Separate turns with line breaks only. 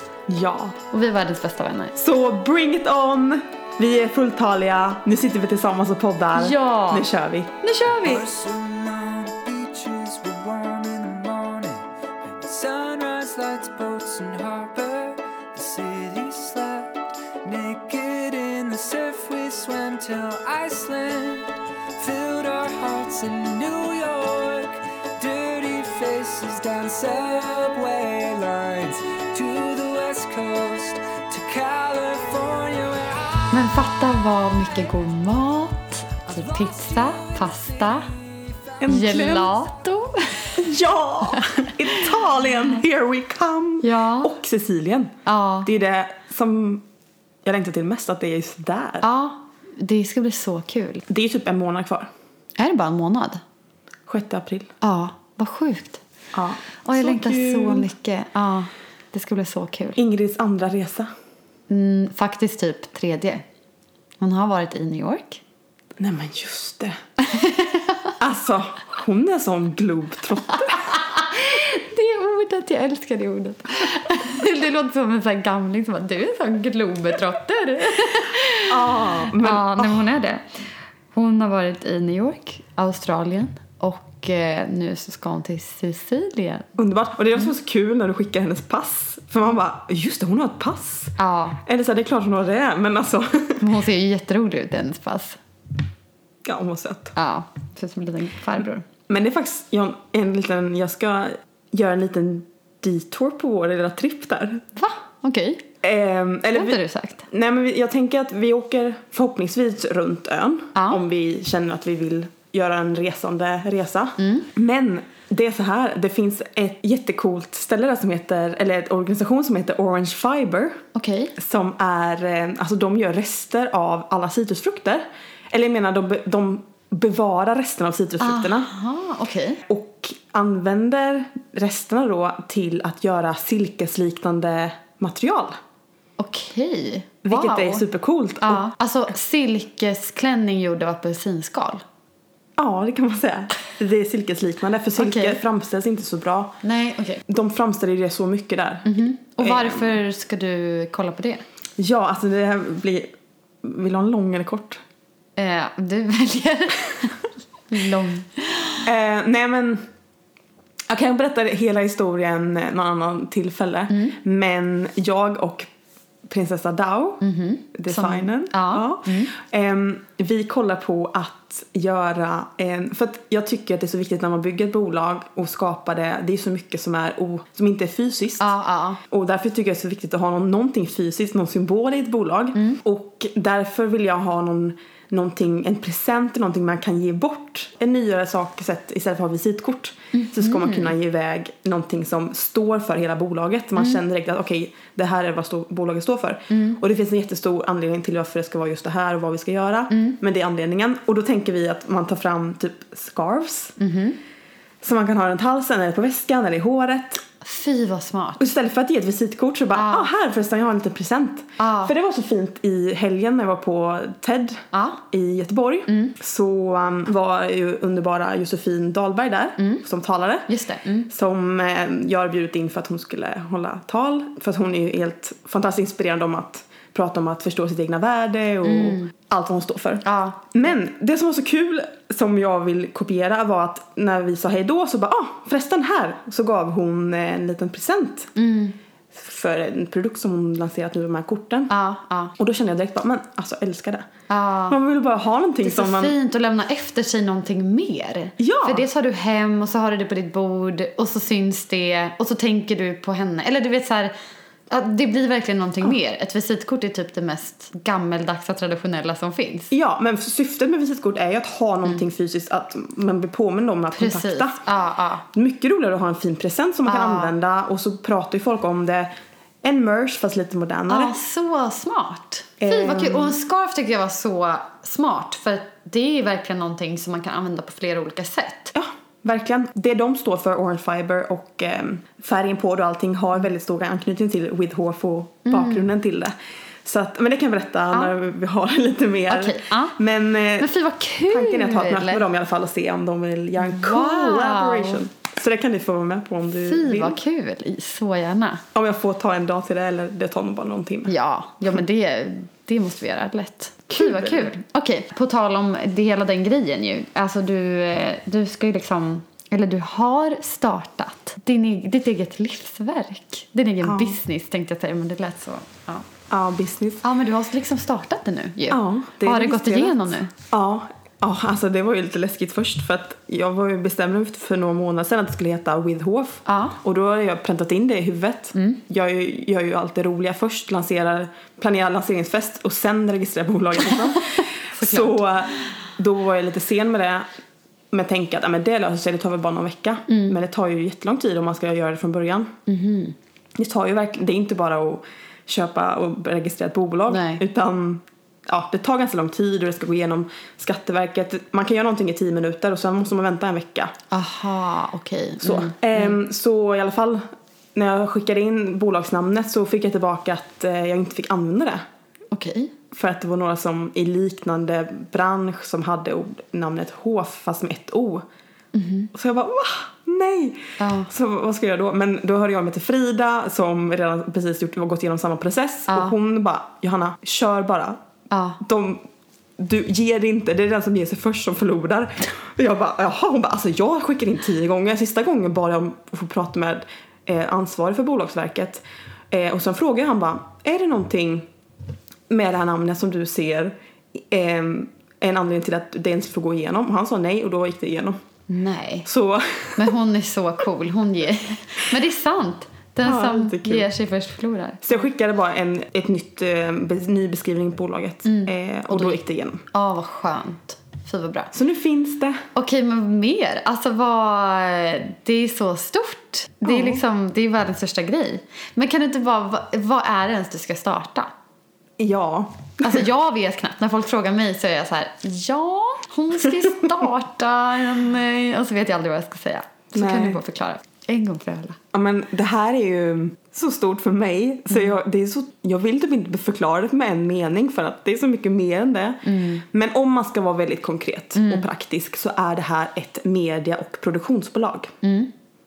Ja,
Och vi är världens bästa vänner.
så bring it on! Vi är fulltaliga, nu sitter vi tillsammans och poddar.
Ja.
Nu kör vi.
Nu kör vi!
Barcelona beaches were warm in the morning, and the sunrise lights boats and harbor. The city slept naked in the surf. We swam till Iceland, filled our hearts in New York. Dirty faces down subway lines to the west coast to California. Where I
Men fatta vad mycket god mat. Typ pizza, pasta,
Äntligen.
gelato.
Ja! Italien, here we come!
Ja.
Och Sicilien.
Ja.
Det är det som jag längtar till mest, att det är just där.
Ja, det ska bli så kul.
Det är typ en månad kvar.
Är det bara en månad?
6 april.
Ja, vad sjukt.
Ja.
Åh, jag
Så
längtar
kul.
så mycket. Ja, det ska bli så kul.
Ingrids andra resa.
Mm, faktiskt typ tredje. Hon har varit i New York.
Nej men just det. alltså, hon är sån globetrotter.
Det ordet, jag älskar det ordet. Det låter som en sån här gamling som bara, du är en sån globetrotter.
Ja, men
ja, nej, men hon är det. Hon har varit i New York, Australien och eh, nu så ska hon till Sicilien.
underbart. Och det är också så kul när du skickar hennes pass. För man bara, just det, hon har ett pass.
Ja,
Eller så här, det är klart hon har det, men alltså.
men hon ser ju jätterolig ut i hennes pass.
ja, hon var söt.
Ja, ser ut som en liten farbror.
Men det är faktiskt jag, en liten, jag ska göra en liten detour på vår lilla tripp där.
Va? Okej,
Ehm,
det
eller
har
vi,
inte du sagt.
nej men vi, jag tänker att vi åker förhoppningsvis runt ön.
Ja.
Om vi känner att vi vill göra en resande resa.
Mm.
Men det är så här, det finns ett jättecoolt ställe där som heter, eller en organisation som heter Orange Fiber.
Okej.
Som är, eh, alltså de gör rester av alla citrusfrukter. Eller jag menar de, be- de bevarar resten av citrusfrukterna.
Aha, okej.
Och använder resterna då till att göra silkesliknande material.
Okej.
Vilket
wow.
är supercoolt. Och,
Ja, alltså silkesklänning gjord av apelsinskal.
ja, det kan man säga. Det är silkesliknande för silke
Okej.
framställs inte så bra.
Nej, okej.
De framställer ju det så mycket där.
Och varför ska du kolla på det?
Ja, alltså det här blir... Vill du ha en lång eller kort?
Eh, du väljer lång.
Eh, nej men jag kan berätta hela historien eh, någon annan tillfälle.
Mm.
Men jag och prinsessa Dao, designern,
Mhm. ja. Mm.
ja, ehm, vi kollar på att göra en, för att jag tycker att det är så viktigt när man bygger ett bolag och skapar det, det är så mycket som, är o, som inte är fysiskt.
Ja, ja.
Och därför tycker jag det är så viktigt att ha någon, någonting fysiskt, någon symbol i ett bolag. Och därför vill jag ha någon, någonting, en present, någonting man kan ge bort. En nyare sak sett, istället för att ha visitkort. Så ska man kunna ge iväg någonting som står för hela bolaget. Man känner direkt att okej, det här är vad stå, bolaget står för. Och det finns en jättestor anledning till varför det ska vara just det här och vad vi ska göra. Men det är anledningen. Och då tänker vi att man tar fram typ scarves. Som man kan ha runt halsen eller på väskan eller i håret.
Fy vad smart.
Och istället för att ge ett visitkort så bara, ah. här förresten jag har en liten present.
Ah.
För det var så fint i helgen när jag var på TED
Ah.
i Göteborg.
Mm.
Så um, var ju underbara Josefin Dahlberg där som talare.
Mm. Just det. Mm.
Som eh, jag har bjudit in för att hon skulle hålla tal. För att hon är ju helt fantastiskt inspirerande om att prata om att förstå sitt egna värde och
Mm.
allt vad hon står för.
Ja.
Men det som var så kul som jag vill kopiera var att när vi sa hej då så bara ah förresten här så gav hon eh, en liten present.
Mm.
För en produkt som hon lanserat nu de här korten.
Ja, ja.
Och då kände jag direkt bara men alltså jag älskar det.
Ja.
Man vill bara ha någonting
Det är så
som man
fint att lämna efter sig någonting mer.
Ja.
För det tar du hem och så har du det på ditt bord och så syns det och så tänker du på henne. Eller du vet så här, Ja, det blir verkligen någonting mer. Ett visitkort är typ det mest gammeldags och traditionella som finns.
Ja, men syftet med visitkort är ju att ha någonting fysiskt, att man blir påmind om att
Mm. Precis. Ja,
kontakta.
ja.
Mycket roligare att ha en fin present som man kan
Ja.
använda och så pratar ju folk om det. En merch fast lite modernare.
Ja, så smart. Fy vad
Ehm.
kul. Och en scarf tycker jag var så smart för att det är ju verkligen någonting som man kan använda på flera olika sätt.
Ja, verkligen. Det de står för, Orange Fiber och ehm, färgen på det och allting har väldigt stor anknytning till With Hof och
Mm.
bakgrunden till det. Så att, men det kan jag berätta när vi har lite mer.
Okej, ja.
Men, eh,
Men fy vad kul!
tanken är att ha ett möte med dem i alla fall och se om de vill göra en
Wow.
collaboration. Så det kan du få vara med på om du
Fy
vill.
vad kul! Så gärna.
Om jag får ta en dag till det eller det tar nog bara någon timme.
Ja, ja men det, det måste vi göra lätt. Kul, vad kul. Okej, på tal om det, hela den grejen ju. Alltså du, eh, du ska ju liksom, eller du har startat din, e- ditt eget livsverk. Din egen business tänkte jag säga, men det lät så. Ja.
Ja, business.
ja, men du har liksom startat det nu ju.
Ja, det är
har det gått
registrerat.
igenom nu?
Ja. Ja, alltså det var ju lite läskigt först för att jag var ju bestämde mig för några månader sedan att det skulle heta With Hof.
Ja. Mm.
Och då har jag präntat in det i huvudet. Jag är ju- gör ju allt det roliga först, lanserar, planerar lanseringsfest och sen registrerar bolaget. liksom. Så eh, då var jag lite sen med det. Men tänkte att ja, men det löser sig, det tar väl bara någon vecka.
Mm.
Men det tar ju jättelång tid om man ska göra det från början. Det tar ju verkligen, det är inte bara att köpa och registrera ett bolag.
Nej.
Utan ja, det tar ganska lång tid och det ska gå igenom Skatteverket. Man kan göra någonting i tio minuter och sen måste man vänta en vecka.
Aha, okej.
Så, Ehm, så i alla fall, när jag skickade in bolagsnamnet så fick jag tillbaka att eh, jag inte fick använda det.
Okej.
För att det var några som i liknande bransch som hade ord, namnet Hof fast med ett O. Så jag bara va? Nej!
Ja.
Så vad ska jag göra då? Men då hörde jag mig till Frida som redan precis gjort, gått igenom samma process. Och hon bara Johanna, kör bara.
Ja.
De, du ger det inte, det är den som ger sig först som förlorar. Och jag bara jaha, hon bara alltså jag skickar in tio gånger. Sista gången bad jag om att få prata med eh, ansvarig för Bolagsverket. Eh, och sen frågade jag han bara, är det någonting med det här namnet som du ser eh, en anledning till att det ens får gå igenom? Och han sa nej och då gick det igenom.
Nej.
Så
Men hon är så cool. Hon ger... Men det är sant. Den
Ja,
som
jättekul.
ger sig först förlorar.
Så jag skickade bara en ett nytt, eh, be, ny beskrivning på bolaget eh, och, då gick det igenom.
Ja, vad skönt. Fy vad bra.
Så nu finns det.
Okej, men mer? Alltså vad... Det är så stort. Det är liksom, det är världens största grej. Men kan du inte bara, vad, vad är det ens du ska starta?
Ja.
Alltså jag vet knappt. När folk frågar mig så är jag så här, ja, hon ska ju starta en... eh," Och så vet jag aldrig vad jag ska säga. Så kan
Nej.
du bara förklara. En gång för alla.
ja, men det här är ju så stort för mig. Så jag, det är så, jag vill typ inte förklara det med en mening för att det är så mycket mer än det. Men om man ska vara väldigt konkret och praktisk så är det här ett media och produktionsbolag.